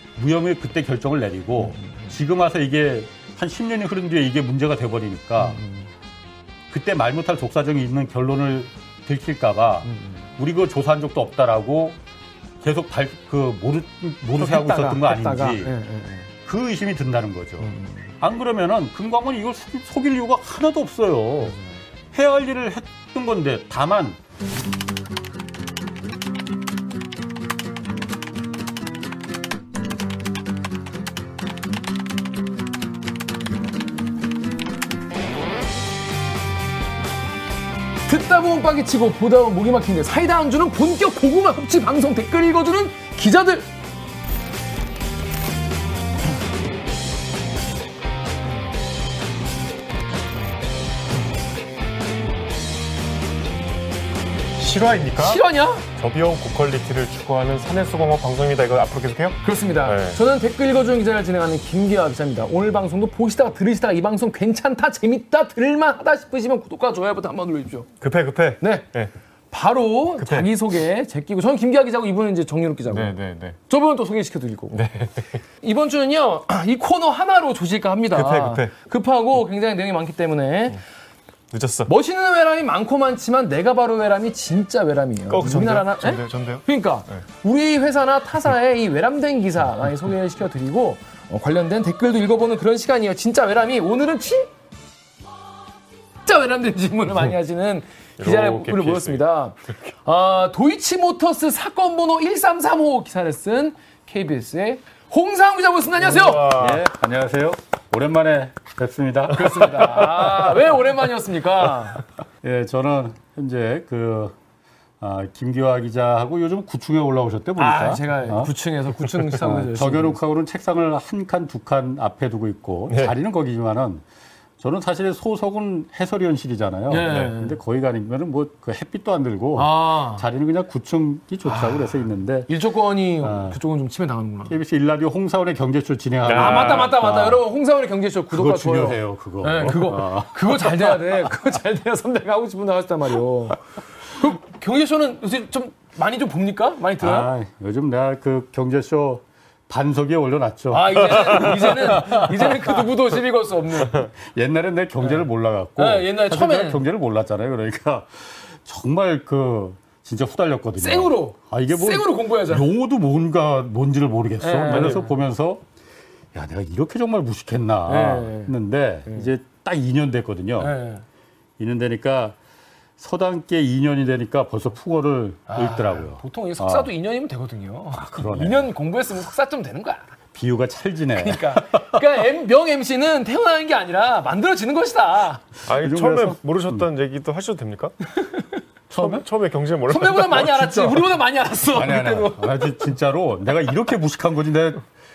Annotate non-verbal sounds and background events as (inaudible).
무혐의 그때 결정을 내리고 지금 와서 이게 한 10년이 흐른 뒤에 이게 문제가 돼 버리니까 음. 그때 말 못할 속사정이 있는 결론을 들킬까봐 음. 우리 그 조사한 적도 없다라고 계속 발, 그 모르 모르쇠 하고 있었던 거 했다가, 아닌지 예, 예, 예. 그 의심이 든다는 거죠. 음. 안 그러면은 금감원이 이걸 속- 속일 이유가 하나도 없어요. 해야 할 일을 했던 건데 다만 듣다 보면 빠기 치고 보다 보면 목이 막히는데 사이다 안주는 본격 고구마 흡지 방송 댓글 읽어주는 기자들. 실화입니까? 실화냐? 저비용 고퀄리티를 추구하는 산해수공업 방송입니다. 이거 앞으로 계속해요? 그렇습니다. 네. 저는 댓글 읽어주는 기자를 진행하는 김기아 기자입니다. 오늘 방송도 보시다가 들으시다가 이 방송 괜찮다, 재밌다, 들을만하다 싶으시면 구독과 좋아요 버튼 한번 눌러주십시오. 급해 급해. 네. 네. 바로 급해. 자기소개 제끼고 저는 김기아 기자고 이분은 이제 정유롭 기자고 네, 네, 네. 저분은 또 소개시켜드리고 이번 주는요 이 코너 하나로 조질까 합니다 급해, 급해. 급하고 굉장히 내용이 많기 때문에 늦었어. 멋있는 외람이 많고 많지만 내가 바로 외람이 진짜 외람이에요 어, 전데요? 우리나라나 에? 전데요? 전데요? 그러니까 네. 우리 회사나 타사의 이 외람된 기사 많이 소개시켜드리고 어, 관련된 댓글도 읽어보는 그런 시간이에요 진짜 외람이 오늘은 진짜 외람된 질문을 많이 하시는 기자를 모였습니다. 아, 도이치모터스 사건 번호 1335 기사를 쓴 KBS의 홍상훈 기자 모셨습니다. 안녕하세요. 예, 안녕하세요. 오랜만에 뵙습니다. 그렇습니다. 아, 왜 오랜만이었습니까? 예, 저는 현재 그 아, 김기화 기자하고 요즘 9층에 올라오셨대 보니까. 아, 제가 어? 9층에서 9층 어, 시상을 저겨놓고는 책상을 한 칸, 두 칸 앞에 두고 있고 네. 자리는 거기지만은 저는 사실 소속은 해설위원실이잖아요. 네. 근데 거기 가니면은 뭐 그 햇빛도 안 들고 아, 자리는 그냥 9층이 좋다고 그래서 있는데 일조권이 아. 그쪽은 좀 침해 당하는구나. KBS 일라디오 홍사원의 경제쇼 진행하고 아, 맞다, 맞다, 맞다. 아. 여러분, 홍사원의 경제쇼 구독과 좋아요. 중요해요, 그거. 네, 그거, 아. 그거 잘 돼야 돼. 그거 잘 돼야 선배가 하고 싶은 데 하셨단 말이오. 그 경제쇼는 요새 좀 많이 좀 봅니까? 많이 들어요? 아, 요즘 내가 그 경제쇼 반석에 올려놨죠. 아, 이제는, (laughs) 이제는, 이제는 그 누구도 시비 걸 수 없는. 옛날엔 내 경제를 몰라갖고 네, 옛날에. 내가 경제를 몰랐잖아요. 그러니까 정말 그 진짜 후달렸거든요. 생으로. 아 이게 뭐 생으로 공부해야죠. 용어도 뭔가 뭔지를 모르겠어. 네, 그래서 네. 보면서 야 내가 이렇게 정말 무식했나 네. 했는데 이제 딱 2년 됐거든요. 네. 2년 되니까 서당께 2년이 되니까 벌써 풍어를 읽더라고요. 보통 이 석사도 2년이면 되거든요. 아. 그러네. 2년 공부했으면 석사쯤 되는 거야. 비유가 찰지네. 그러니까, 그러니까 M- 명 MC는 태어나는 게 아니라 만들어지는 것이다. 아니 그 처음에 정도에서? 모르셨던 얘기도 하셔도 됩니까? (laughs) 처음에 처음에 경제 몰라. 선배보다 많이 알았지. 우리보다 많이 알았어. 아니 아니. 아니 진- 진짜로 내가 이렇게 무식한 거지 내가